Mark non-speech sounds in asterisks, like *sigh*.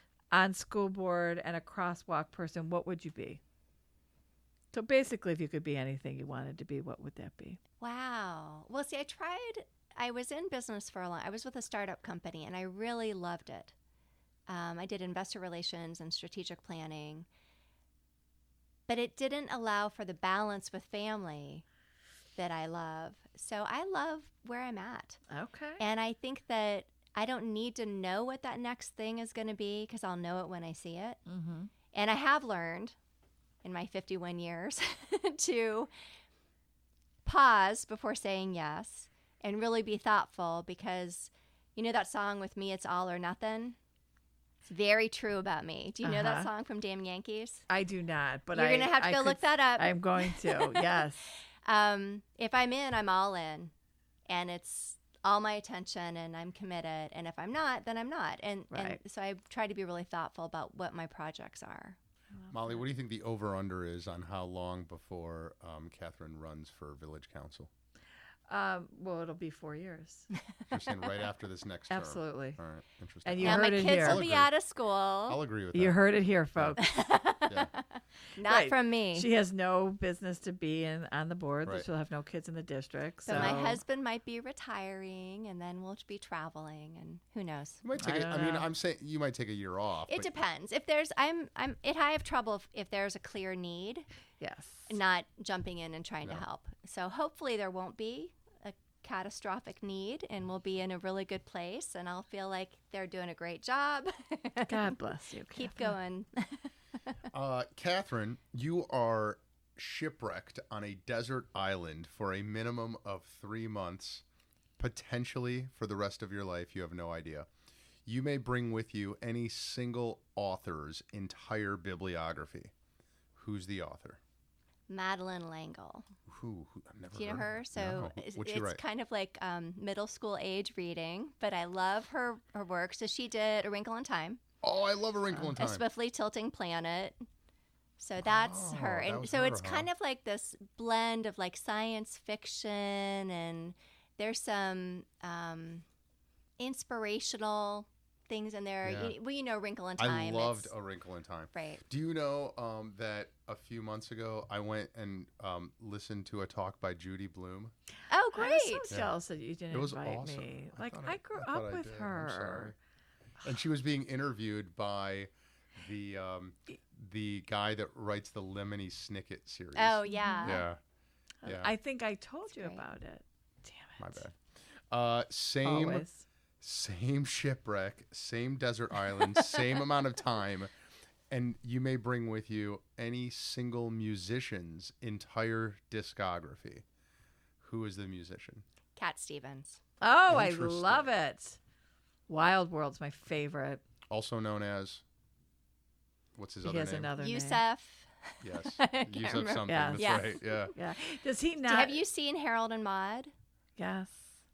on school board and a crosswalk person, what would you be? So basically, if you could be anything you wanted to be, what would that be? Wow. Well, see, I tried. I was in business for a long. I was with a startup company, and I really loved it. Um, I did investor relations and strategic planning, but it didn't allow for the balance with family that I love. So I love where I'm at. Okay. And I think that I don't need to know what that next thing is going to be because I'll know it when I see it. Mm-hmm. And I have learned in my 51 years *laughs* to pause before saying yes and really be thoughtful because you know that song with me, It's All or Nothing? It's very true about me. Do you know that Uh-huh. song from Damn Yankees? I do not, but You're I, going to have to I go could look that up. I'm going *laughs* to. Yes. um, if I'm in, I'm all in, and it's all my attention, and I'm committed. And if I'm not, then I'm not. And, Right. and so I try to be really thoughtful about what my projects are. Molly, what do you think the over under is on how long before um, Catherine runs for village council? Um, well, it'll be four years. You're saying right after this next term. Absolutely. All right. Interesting. And you now my heard it kids here. will I'll be agree. out of school, I'll agree with that. You heard it here, folks. Yeah. not Right. from me. She has no business to be in on the board. Right. She'll have no kids in the district. but so my husband might be retiring, and then we'll be traveling, and who knows? You might take. I a- I don't mean, know. I'm saying you might take a year off. It but depends. If there's, I'm, I'm, it. I have trouble if, if there's a clear need, yes, not jumping in and trying to No. help. So hopefully there won't be a catastrophic need and we'll be in a really good place and I'll feel like they're doing a great job. *laughs* *laughs* God bless you. *laughs* Keep Catherine. going. Uh, Catherine, you are shipwrecked on a desert island for a minimum of three months, potentially for the rest of your life. You have no idea. You may bring with you any single author's entire bibliography. Who's the author? Madeline Langle. Who? who I've never Do you know heard of her? So No. it's, What'd she it's write? kind of like um, middle school age reading, but I love her, her work. So she did A Wrinkle in Time, Oh, I love A Wrinkle in A Time. Swiftly Tilting Planet. So that's her. Oh, that And was so her, it's huh? kind of like this blend of like science fiction and there's some um, inspirational things in there. Yeah. You, well, you know, Wrinkle in Time. I loved oh. it's- A Wrinkle in Time. Right. Do you know um, that a few months ago I went and um, listened to a talk by Judy Bloom? Oh, I great. was so Yeah. jealous that you didn't It was invite awesome. me. Like thought I, grew thought up I with did. I'm her. sorry. And she was being interviewed by the um, the guy that writes the Lemony Snicket series. Oh, yeah. Mm-hmm. yeah, Yeah. Uh, I think I told you great. about it. Damn it. my bad. Uh, same Always. same shipwreck, same desert *laughs* island, same amount of time, and you may bring with you any single musician's entire discography. Who is the musician? Cat Stevens. Oh, I Interesting. love it. Wild World's my favorite. also known as what's his He other has name? another name. Yusef. Yes, *laughs* I can't use up remember. something. Yeah. That's Yeah. right. Yeah. Yeah. Does he Do- not? Have you seen Harold and Maude? Yes.